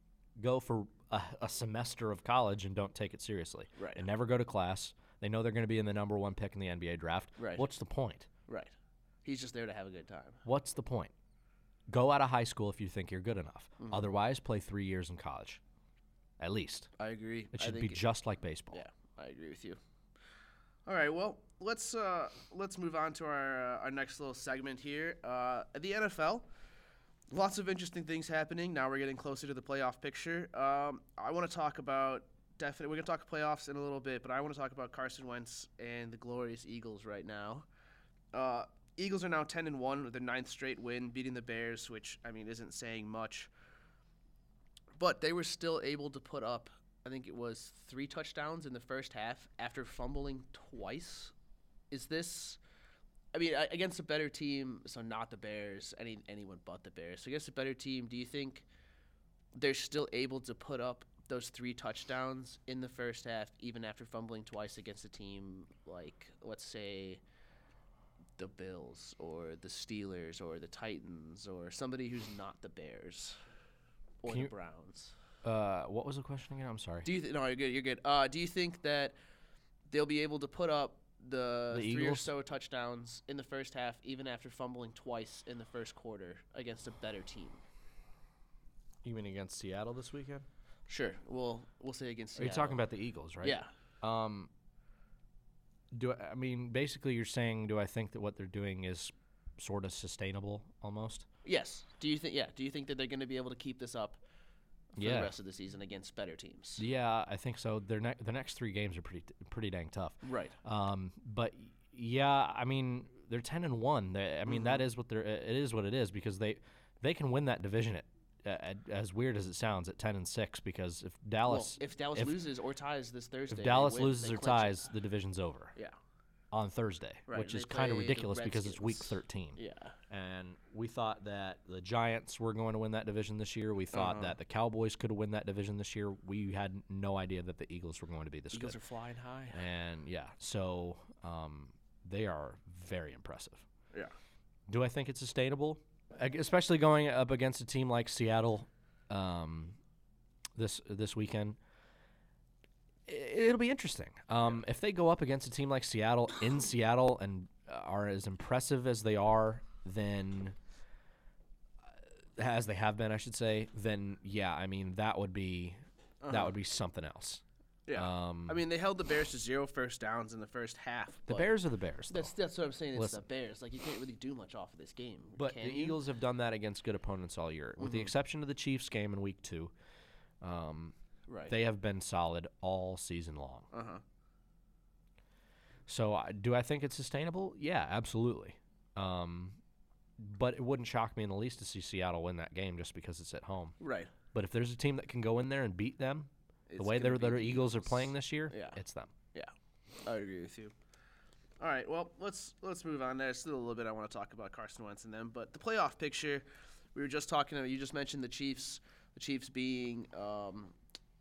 go for a, a semester of college and don't take it seriously. Right. And never go to class. They know they're going to be in the number one pick in the NBA draft. Right. What's the point? Right. He's just there to have a good time. What's the point? Go out of high school if you think you're good enough. Mm-hmm. Otherwise, play three years in college, at least. I agree. It I should be think just like baseball. Yeah, I agree with you. All right, well, let's uh, let's move on to our uh, our next little segment here. Uh, the NFL, lots of interesting things happening. Now we're getting closer to the playoff picture. Um, I want to talk about definitely. We're gonna talk playoffs in a little bit, but I want to talk about Carson Wentz and the glorious Eagles right now. Uh, Eagles are now ten and one with their ninth straight win, beating the Bears, which I mean isn't saying much but they were still able to put up i think it was three touchdowns in the first half after fumbling twice is this i mean a- against a better team so not the bears any anyone but the bears so against a better team do you think they're still able to put up those three touchdowns in the first half even after fumbling twice against a team like let's say the bills or the steelers or the titans or somebody who's not the bears or Can the you- browns Uh, what was the question again? I'm sorry. do you th- no? You're good. You're good. Uh, do you think that they'll be able to put up the, The three Eagles? or so touchdowns in the first half, even after fumbling twice in the first quarter against a better team? You mean against Seattle this weekend? Sure. We'll we'll say against. Are you talking about the Eagles, right? Yeah. Um, do I, I mean basically you're saying do I think that what they're doing is sort of sustainable almost? Yes. Do you think? Yeah. Do you think that they're going to be able to keep this up for Yeah. the rest of the season against better teams? Yeah, I think so. Their ne- the next three games are pretty t- pretty dang tough. Right. Um, but y- yeah, I mean they're ten and one. They, I mean that Mm-hmm. is what they're. It is what it is because they they can win that division. At, at, as weird as it sounds, at ten and six, because if Well, Dallas if Dallas if, loses or ties this Thursday, if they Dallas win, loses they or clinch it. ties, the division's over Yeah. on Thursday, Right, which they is kind play of the ridiculous because it's week Redskins. thirteen. Yeah. and we thought that the Giants were going to win that division this year. We thought Uh-huh. that the Cowboys could win that division this year. We had no idea that the Eagles were going to be this Eagles good. are flying high. and yeah, so um, they are very impressive. Yeah. Do I think it's sustainable, Ag- especially going up against a team like Seattle um, this this weekend? I- It'll be interesting. Um, if they go up against a team like Seattle in Seattle and are as impressive as they are, then uh, as they have been, I should say, then yeah, I mean that would be that would be something else. Yeah. Um, I mean, they held the Bears to zero first downs in the first half. The but- Bears are the Bears. though. That's that's what I'm saying. It's Listen. the Bears. Like you can't really do much off of this game. But can the you? Mm-hmm. Eagles have done that against good opponents all year, with the exception of the Chiefs game in Week Two. Um, right? they have been solid all season long. uh huh. So, I, do I think it's sustainable? Yeah, absolutely. Um, but it wouldn't shock me in the least to see Seattle win that game just because it's at home. Right. But if there's a team that can go in there and beat them, the It's way gonna their, be their the Eagles are playing this year, Yeah. it's them. Yeah, I would agree with you. All right, well let's let's move on. There's still a little bit I want to talk about Carson Wentz and them, but the playoff picture. We were just talking about. You just mentioned the Chiefs. The Chiefs being um,